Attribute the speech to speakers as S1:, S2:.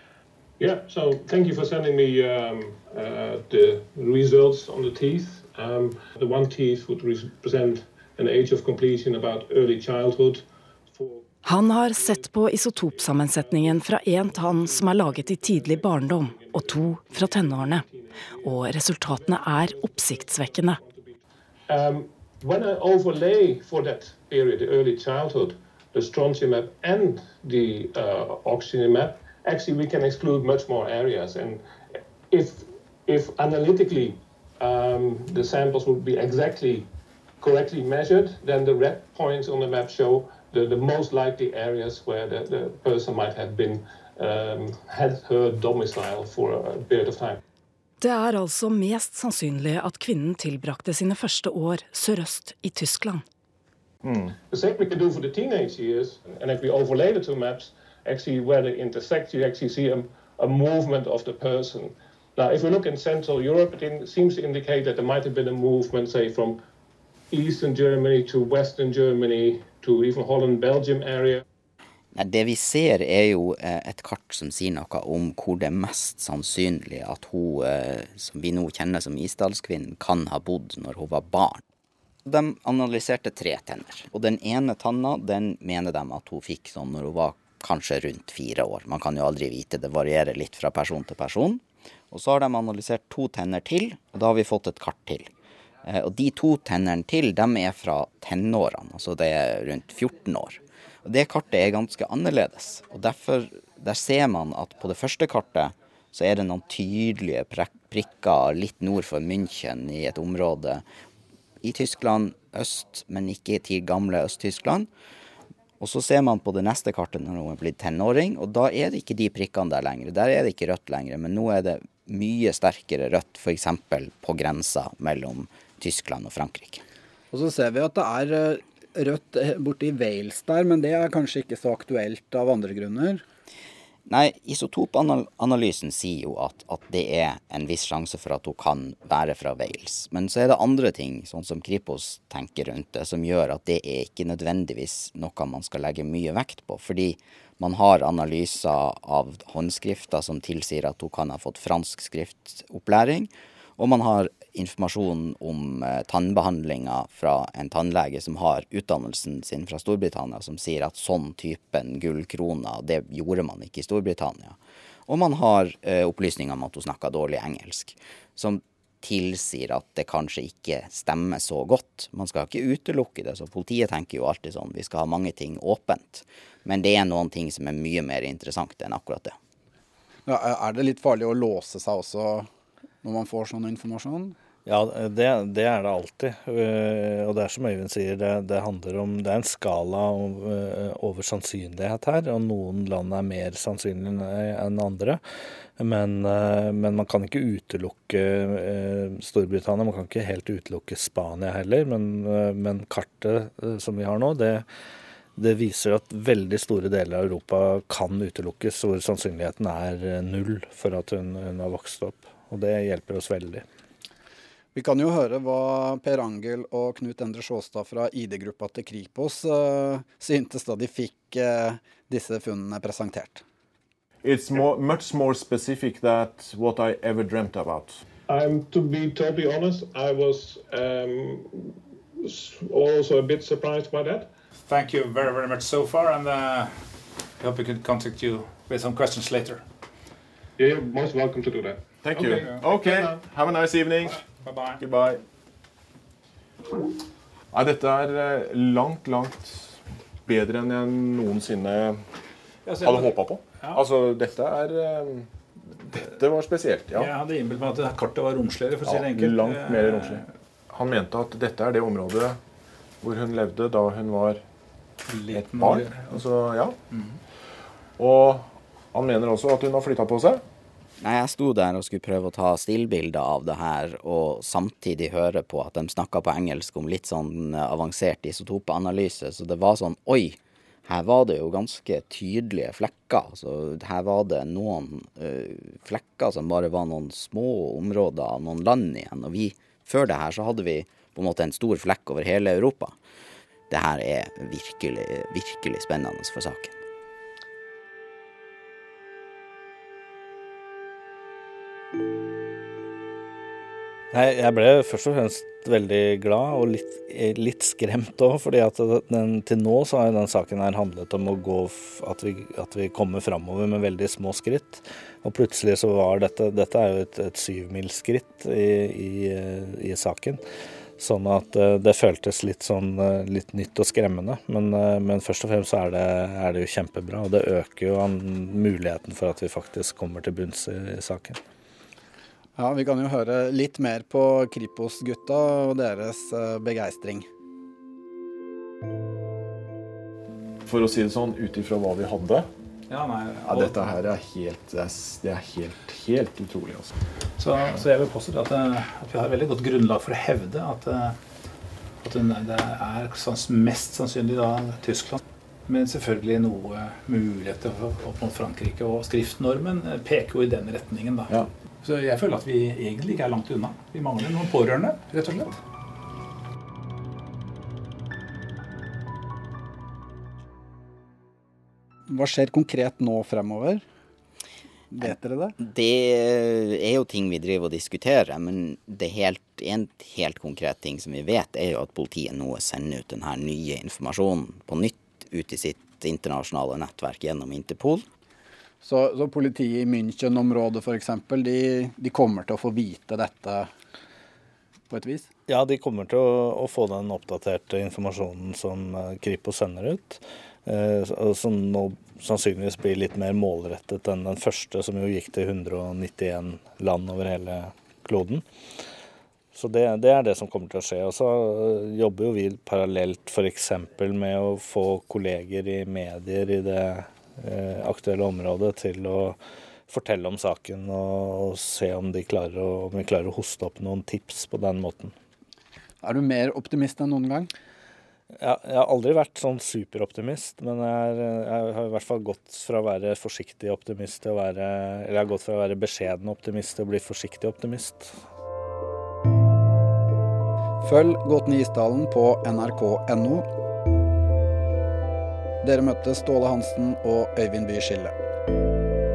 S1: Yeah, so thank you for sending me um, uh, the results on the teeth. Um, the one teeth would represent an age of completion about early childhood.
S2: Han har sett på isotopsammensetningen fra én tann som er laget i tidlig barndom, og to fra tenårene. Og resultatene er oppsiktsvekkende.
S1: Um, when I overlay for that period, the early childhood, the strontium map and the uh, oxygen map, actually we can exclude much more areas. And if if analytically um, the samples would be exactly correctly measured, then the red points on the map show the, the most likely areas where the, the person might have been um, had her domicile for a period of time.
S2: Det er altså mest sannsynlig at kvinnen tilbrakte sine første år sørøst i Tyskland.
S1: Mm. The same we can do for the teenage years, and if we overlay the two maps, actually where they intersect, you actually see a, a movement of the person. Now, if we look in Central Europe, it seems to indicate that there might have been a movement, say, from Eastern Germany to Western Germany to even Holland, Belgium area.
S3: Det vi ser er jo eh, et kart som sier noe om hvor det er mest sannsynlig at hun, eh, som vi nå kjenner som Isdalskvinnen, kan ha bodd når hun var barn. De analyserte tre tenner, og den ene tanna den mener de at hun fikk sånn når hun var kanskje rundt fire år. Man kan jo aldri vite, det varierer litt fra person til person. Og så har de analysert to tenner til, og da har vi fått et kart til. Eh, og de to tennene til, de er fra tenårene, altså det er rundt 14 år. Og Det kartet er ganske annerledes. og derfor, Der ser man at på det første kartet så er det noen tydelige prikker litt nord for München i et område i Tyskland øst, men ikke til gamle Øst-Tyskland. Og så ser man på det neste kartet når hun er blitt tenåring, og da er det ikke de prikkene der lenger. Der er det ikke rødt lenger, men nå er det mye sterkere rødt, f.eks. på grensa mellom Tyskland og Frankrike.
S4: Og så ser vi at det er eh, rødt borti Wales der, men det er kanskje ikke så aktuelt av andre grunner?
S3: Nei, isotopanalysen sier jo at, at, det er en viss sjanse for at hun kan være fra Wales. Men så er det andre ting, sånn som Kripos tenker rundt det, som gjør at det er ikke nødvendigvis noe man skal legge mye vekt på. Fordi man har analyser av håndskrifter som tilsier at hun kan ha fått fransk skriftopplæring. Og man har informasjon om eh, tannbehandlinga fra en tannlege som har utdannelsen sin fra Storbritannia, som sier at sånn typen gullkroner, det gjorde man ikke i Storbritannia. Og man har eh, opplysninger om at hun snakka dårlig engelsk, som tilsier at det kanskje ikke stemmer så godt. Man skal ikke utelukke det, så politiet tenker jo alltid sånn, vi skal ha mange ting åpent. Men det er noen ting som er mye mer interessant enn akkurat det.
S4: Ja, er det litt farlig å låse seg også når man får sånn informasjon?
S5: Ja, det, det, er det alltid. Eh, og det er som Øyvind sier, det, det, handler om Det er en skala eh, over sannsynlighet her. Og noen land er mer sannsynlige enn andre. Men, eh, men, man kan ikke utelukke Storbritannia. Man kan ikke helt utelukke Spania heller. Men, men kartet som vi har nå, det, det viser at veldig store deler av Europa kan utelukkes, hvor sannsynligheten er null for at hun, hun har vokst opp. Og det hjelper oss veldig.
S4: Vi kan jo høre hva Per Angel og Knut Endre Sjåstad fra ID-gruppa til Kripos uh, syntes da de fikk uh, disse funnene presentert.
S6: It's more, much more specific than what I ever dreamt about.
S1: I'm to be totally honest, I was um, also a bit surprised by that.
S7: Thank you very, very much so far, and uh, I hope we can contact you with some questions later.
S1: Yeah, you're most welcome to do that.
S6: Thank you. Okay, have a nice evening.
S7: Bye bye.
S6: Goodbye. Nei, dette er eh, langt, langt bedre enn jeg noensinne hadde håpa på. Altså, dette er eh, Dette var spesielt, ja.
S7: Jeg hadde innbilt meg at kartet var romsligere, for å si det enkelt.
S6: langt mer romslig. Han mente at dette er det området hvor hun levde da hun var et barn. Altså, ja. Og han mener også at hun har flytta på seg.
S3: Nei, jeg sto der og skulle prøve å ta stillbilder av det her, og samtidig høre på at de snakka på engelsk om litt sånn avansert isotopeanalyse, så det var sånn oi, her var det jo ganske tydelige flekker. Så her var det noen uh, flekker som bare var noen små områder av noen land igjen. Og vi, før det her, så hadde vi på en måte en stor flekk over hele Europa. Det her er virkelig, virkelig spennende for saken.
S5: Nei, jeg ble først og fremst veldig glad og litt, litt skremt òg, fordi til nå så har den saken her handlet om å gå at vi, at vi kommer framover med veldig små skritt. Og plutselig så var dette Dette er jo et, et syvmilsskritt i, i, i saken. Sånn at eh, det føltes litt sånn eh, litt nytt og skremmende. Men, eh, men først og fremst så er det, er det jo kjempebra, og det øker jo muligheten for at vi faktisk kommer til bunns i saken.
S4: Ja, Vi kan jo høre litt mer på Kripos-gutta og deres uh, begeistring.
S6: For å si det sånn, ut ifra hva vi hadde
S7: Ja, nei,
S6: ja, Dette her er helt, det er, helt, helt utrolig. Også.
S7: Så, så jeg vil påstå at, eh, at vi har et veldig godt grunnlag for å hevde at, eh, at det er mest sannsynlig da Tyskland. Men selvfølgelig noe muligheter opp mot Frankrike. Og skriftnormen eh, peker jo i den retningen. da.
S6: Ja.
S7: Så jeg føler at vi egentlig ikke er langt unna. Vi mangler noen pårørende, rett og slett.
S4: Hva skjer konkret nå fremover? Vet dere det?
S3: Det er jo ting vi driver og diskuterer, men det helt, en helt konkret ting som vi vet, er jo at politiet nå sender ut denne nye informasjonen på nytt ut i sitt internasjonale nettverk gjennom Interpol.
S4: Så, så politiet i München-området f.eks., de, de kommer til å få vite dette på et vis?
S5: Ja, de kommer til å, å få den oppdaterte informasjonen som eh, Kripos sender ut. Eh, som nå sannsynligvis blir litt mer målrettet enn den første, som jo gikk til 191 land over hele kloden. Så det, det er det som kommer til å skje. Og så eh, jobber jo vi parallelt f.eks. med å få kolleger i medier i det aktuelle området til å fortelle om saken og, se om, de klarer om vi klarer å hoste opp noen tips på den måten.
S4: Er du mer optimist enn noen gang?
S5: Jeg, jeg har aldri vært sånn superoptimist, men jeg, er, jeg har i hvert fall gått fra å være forsiktig optimist til å være Eller jeg har gått fra å være beskjeden optimist til å bli forsiktig optimist.
S4: Følg Gåten i Isdalen på nrk.no. Dere møtte Ståle Hansen og Øyvind Bye Skille.